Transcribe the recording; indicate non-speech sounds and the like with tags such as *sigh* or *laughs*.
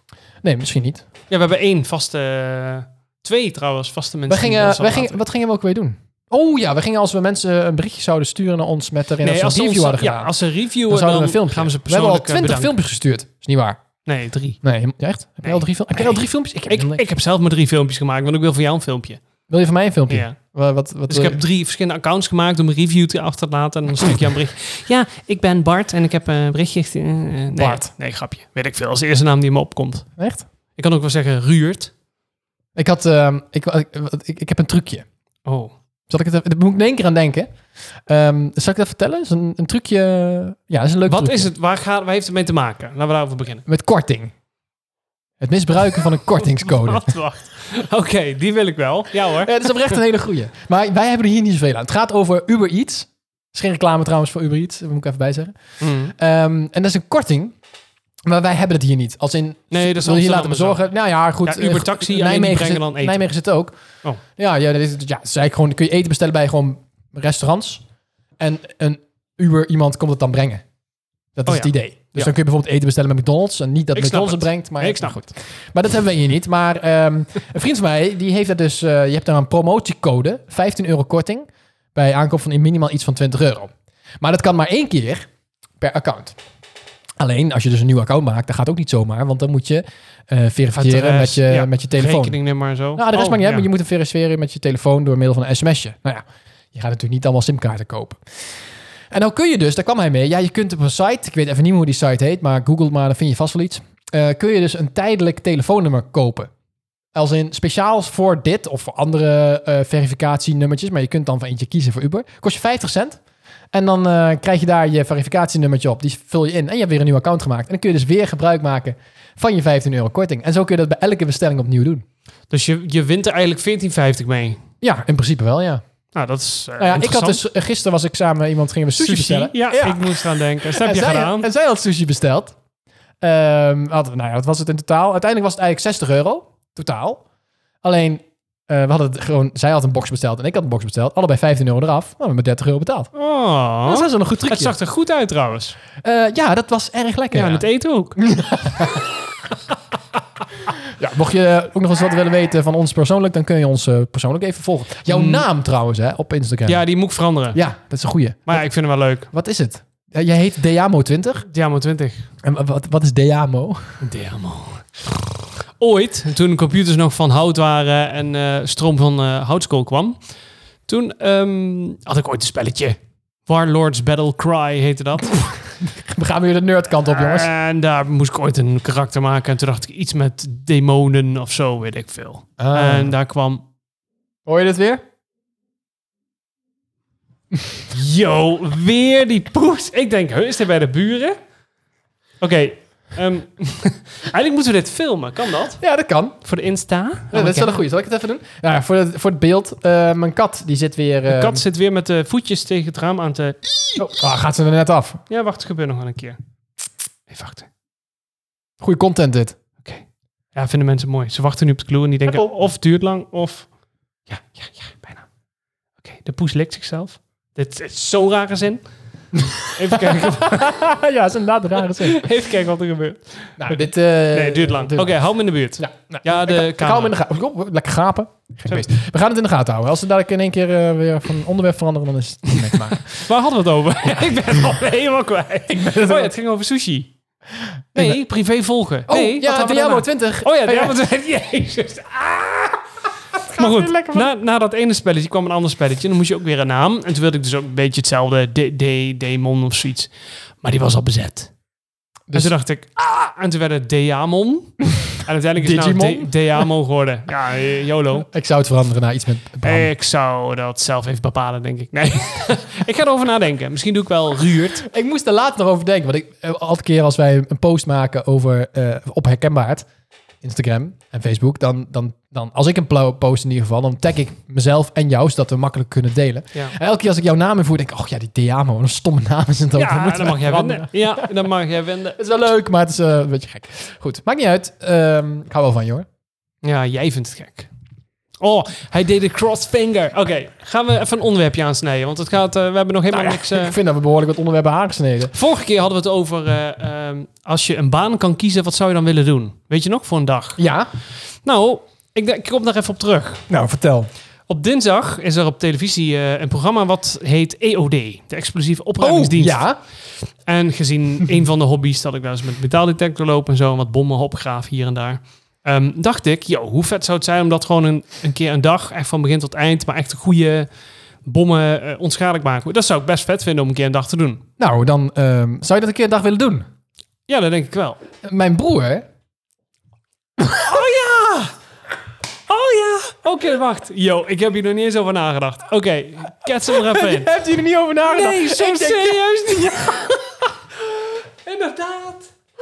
Nee, misschien niet. Ja, we hebben één vaste... eh, Twee trouwens, vaste We mensen. die gingen, ons we hadden gingen, laten- wat gingen we ook weer doen? Oh ja, we gingen als we mensen een berichtje zouden sturen naar ons met daarin Nee, dat als ze ze een ons- review hadden Ja, gedaan. als ze reviewen, dan zouden we dan een filmpje. gaan we ze we hebben al persoonlijk twintig eh, bedanken. filmpjes gestuurd. Is niet waar. Nee, drie. Nee, helemaal- ja, echt? Heb je Nee. al drie filmpjes? Heb je al drie filmpjes? Ik heb Ik, helemaal niks. ik heb zelf maar drie filmpjes gemaakt, want ik wil voor jou een filmpje. Wil je van mij een filmpje? Ja. Wa- Wat, wat, Dus ik heb drie verschillende accounts gemaakt om een review te achter te laten. En dan stuur ik jou een *laughs* bericht. Ja, ik ben Bart en ik heb een berichtje. geste- eh, eh, nee, Bart. Nee, grapje. Weet ik veel. Als de eerste naam die me opkomt. Echt? Ik kan ook wel zeggen Ruurt. Ik, had, ehm, ik, ik, ik, ik heb een trucje. Oh. Zal ik het even, daar moet ik in één keer aan denken. Ehm, zal ik dat vertellen? Is een, een trucje. Ja, is een leuk Wat trucje. is het? Waar, gaat, waar heeft het mee te maken? Laten we daarover beginnen. Met korting. Het misbruiken *laughs* van een kortingscode. Wat? Wacht. Oké, die wil ik wel. Ja hoor. Ja, dat is oprecht een hele goeie. Maar wij hebben er hier niet zoveel aan. Het gaat over Uber Eats. Het is geen reclame trouwens voor Uber Eats. Dat moet ik even bijzeggen. Mm. Ehm, en dat is een korting. Maar wij hebben het hier niet. Als in, Nee, dat is wil je hier Amsterdam laten en zo. bezorgen? Nou ja, goed. Ja, eh, Uber Taxi, alleen die Nijmegen brengen zit- dan eten. Nijmegen zit ook. Oh. Ja, ja, dat is, ja, dat is eigenlijk gewoon, kun je eten bestellen bij gewoon restaurants. En een Uber iemand komt het dan brengen. Dat is Oh, het ja. idee. Dus Ja. dan kun je bijvoorbeeld eten bestellen bij McDonald's. En niet dat Ik snap McDonald's het het. brengt, maar Nou Ik snap goed. Maar dat hebben we hier niet. Maar ehm, *laughs* een vriend van mij, die heeft dat dus... eh, je hebt daar een promotiecode, 15 euro korting... bij aankoop van in minimaal iets van 20 euro. Maar dat kan maar één keer per account. Alleen, als je dus een nieuw account maakt, dat gaat ook niet zomaar. Want dan moet je eh, verifiëren Adres, met je, ja, met je telefoon. Rekeningnummer en zo. Nou, de rest Oh, maakt niet uit, ja. maar je moet hem verifiëren met je telefoon door middel van een sms'je. Nou ja, je gaat natuurlijk niet allemaal simkaarten kopen. En dan kun je dus, daar kwam hij mee, ja, je kunt op een site, ik weet even niet meer hoe die site heet, maar google maar, dan vind je vast wel iets. Eh, kun je dus een tijdelijk telefoonnummer kopen. Als in speciaal voor dit of voor andere eh, verificatienummertjes, maar je kunt dan van eentje kiezen voor Uber. Kost je 50 cent. En dan eh, krijg je daar je verificatienummertje op. Die vul je in. En je hebt weer een nieuw account gemaakt. En dan kun je dus weer gebruik maken van je 15 euro korting. En zo kun je dat bij elke bestelling opnieuw doen. Dus je, je wint er eigenlijk 14,50 mee. Ja, in principe wel, ja. Nou, dat is eh, Nou ja, ik had interessant. dus, eh, gisteren was ik samen met iemand, gingen we sushi, bestellen. Ja, ik moest aan denken. Dus en, dat heb je zij, gedaan. en zij had sushi besteld. Ehm hadden, nou ja, wat was het in totaal? Uiteindelijk was het eigenlijk 60 euro, totaal. Alleen, eh, we hadden het gewoon, zij had een box besteld en ik had een box besteld. Allebei 15 euro eraf, nou, we hebben 30 euro betaald. Oh. Dat was wel een goed het trucje. zag er goed uit trouwens. Eh, ja, dat was erg lekker. Ja, Ja, en het eten ook. Ja, mocht je ook nog eens wat willen weten van ons persoonlijk, dan kun je ons eh, persoonlijk even volgen. Jouw Mm. naam trouwens, hè, op Instagram. Ja, die moet ik veranderen. Ja, dat is een goeie. Maar ja, ik vind hem wel leuk. Wat is het? Eh, jij heet Deamo20. Diamo 20. En wa- wat, wat is Deamo? Diamo. Ooit, toen computers nog van hout waren en eh, stroom van eh, houtskool kwam, toen ehm, had ik ooit een spelletje. Warlords Battle Cry heette dat. *laughs* We gaan weer de nerdkant op, jongens. En daar moest ik ooit een karakter maken. En toen dacht ik iets met demonen of zo, weet ik veel. Ah. En daar kwam... Hoor je dit weer? Yo, weer die poes. Ik denk, huh, is dit bij de buren? Oké. ehm, *laughs* eigenlijk moeten we dit filmen. Kan dat? Ja, dat kan. Voor de Insta? Oh, Ja, dat is wel een goeie. Zal ik het even doen? Nou, ja, voor, het, voor het beeld. eh, mijn kat, die zit weer... De eh, kat zit weer met de voetjes tegen het raam aan te... Oh, ah, gaat ze er net af. Ja, wacht, het gebeurt nog wel een keer. Even wachten. Goeie content *laughs* dit. Oké. Ja, vinden mensen mooi. Ze wachten nu op de clue en die denken Apple. of het duurt lang of... Ja, ja, ja, bijna. Oké, de poes likt zichzelf. Dit is zo'n rare *laughs* zin. Even kijken, ja, is inderdaad een rare zin. even kijken wat er gebeurt. *laughs* Nou, dit... eh, Nee, het duurt lang. Oké, hou hem in de buurt. Ja, nou, Ja, de ik, ik hou hem in de gaten. Oh, lekker gapen. Geen beest. We gaan het in de gaten houden. Als ze dadelijk in één keer eh, weer van onderwerp veranderen, dan is het niet meer te *laughs* maken. *laughs* Waar hadden we het over? ik ben het al helemaal kwijt. oh ja, het ging over sushi. Nee, privé volgen. Oh, nee, wat ja, hadden we daarna? Diablo 20. Oh ja, die hebben we *laughs* Jezus. Ah! Maar goed, na, na dat ene spelletje kwam een ander spelletje. Dan moest je ook weer een naam. En toen wilde ik dus ook een beetje hetzelfde. De, de, demon of zoiets. Maar die was al bezet. Dus Dus- toen dacht ik, ah! En toen werd het Deamon. En uiteindelijk is het nou Digimon? De- Deamo geworden. Ja, eh, YOLO. Ik zou het veranderen naar iets met Bram. Ik zou dat zelf even bepalen, denk ik. Nee, *laughs* ik ga erover nadenken. Misschien doe ik wel Ruurt. Ik moest er later nog over denken. Want ik, eh, elke keer als wij een post maken over, eh, op herkenbaarheid, Instagram en Facebook, dan, dan, dan als ik een pla- post in ieder geval, dan tag ik mezelf en jou, zodat we makkelijk kunnen delen. Ja. En elke keer als ik jouw naam invoer, denk ik, oh ja, die Deamo, wat een stomme naam is het ook. Dat Ja, moeten dan we mag jij veranderen. wenden. Ja, dan mag jij wenden. Het is wel leuk, maar het is eh, een beetje gek. Goed, maakt niet uit. Ehm, ik hou wel van je hoor. Ja, jij vindt het gek. Oh, hij deed de crossfinger. Oké, gaan we even een onderwerpje aansnijden. Want het gaat, eh, we hebben nog helemaal niks... eh, Nou Ik vind dat we behoorlijk wat onderwerpen aangesneden. Vorige keer hadden we het over... eh, ehm, als je een baan kan kiezen, wat zou je dan willen doen? Weet je nog, voor een dag? Ja, Nou, ik, denk- ik kom daar even op terug. nou vertel. Op dinsdag is er op televisie eh, een programma wat heet EOD, de explosieve Oh, opruimingsdienst. ja. En *laughs* gezien een van de hobby's dat ik wel eens met metaaldetector loop en zo, en wat bommen opgraaf hier en daar, ehm, dacht ik, yo, hoe vet zou het zijn om dat gewoon een, een keer een dag, echt van begin tot eind, maar echt goede bommen eh, onschadelijk maken. Dat zou ik best vet vinden om een keer een dag te doen. Nou, dan ehm, zou je dat een keer een dag willen doen. Ja, dat denk ik wel. Mijn broer, Oh ja! Oh ja! Oké, wacht. Yo, ik heb hier nog niet eens over nagedacht. Oké, kets hem er even in. Hebt u er niet over nagedacht? *laughs* Nee, zo Ik denk, serieus niet. *laughs* Inderdaad.